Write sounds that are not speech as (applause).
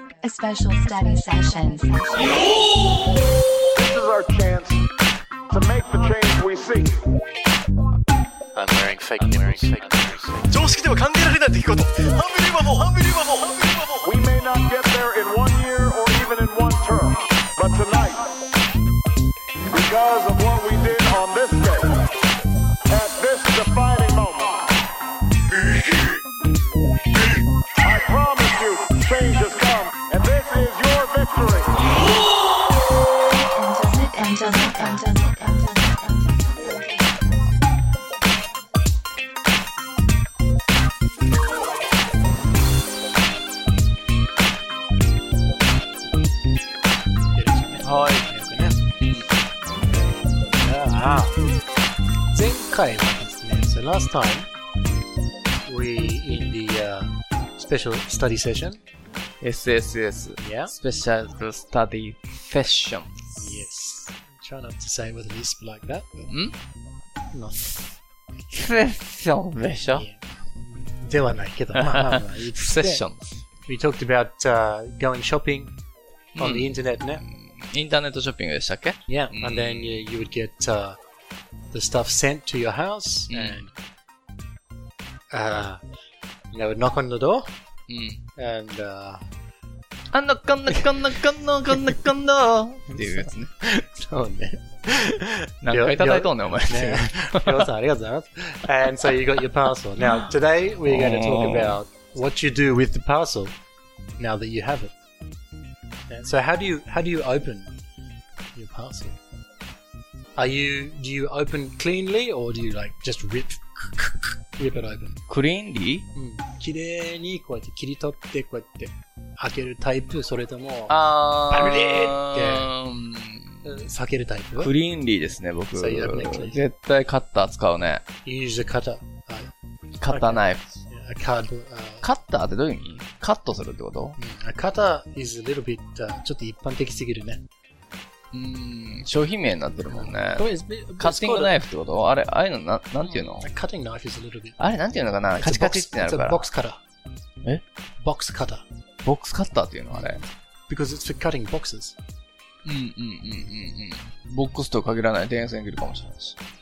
A special study session. This is our chance to make the change we seek. I'm wearing fake nipples. Fake 常識では考えられない出来事ハンビリバボーハンビリバボーハンビリバボー We may not get there in one year or even in one term, but tonight, because of what we did on this day, at this defining moment, I promise you, change has come, and this is your victory. Smith and Donaka. nipples. はい。じゃあ、前回はですね、the last time we in the、uh, special study session, SSS. yeah? Special study session. Yes. Try not to say it with a lisp like that. but- ん No. セッションでしょ Yeah. ではないけど、まあまあまあ、言ってセッション。 We talked about、uh, going shopping on the internet, ne? インターネットショッピングでしたっけ Yeah, Mm. and then you, you would get uh, the stuff sent to your house, Mm. and uh, and they would knock on the door, うん。 and uh, (laughs) あの、こんな、こんな、こんな、こんな、こんな。っていうやつね。 so on there. 何回叩いとんねん、お前。 Yeah. (laughs) Sorry, I got that. and so you got your parcel. Now today we're going to talk Oh. about what you do with the parcel now that you have it. And so how do you how do you open your parcel? Are you do you open cleanly or do you like just rip (laughs) rip it open? クリーンリーうん綺麗にこうやって切り取って、こうやって開けるタイプ、それとも、あー。パルリうん避けるタイプクリーンリーですね、僕。 So you have necklace. 絶対カッター使うね。 ?You use a cutter, カッターナイフ。 uh, a card, uh, カッターってどういう意味カットするってことうん a cutter is a little bit, uh, ちょっと一般的すぎるね。うーん、商品名になってるもんね。カカッティングナイイフってことあれ、ああいうのな、なんていうの A cutting knife is a little bit. あれ、なんていうのかなカチカチってなるから。ボックスカター。えボックスカター。ボックスカッターっていうのあれ。 because it's for cutting boxes. うんうんうんうんうん。ボックスとは限らない電線切るかもしれないし。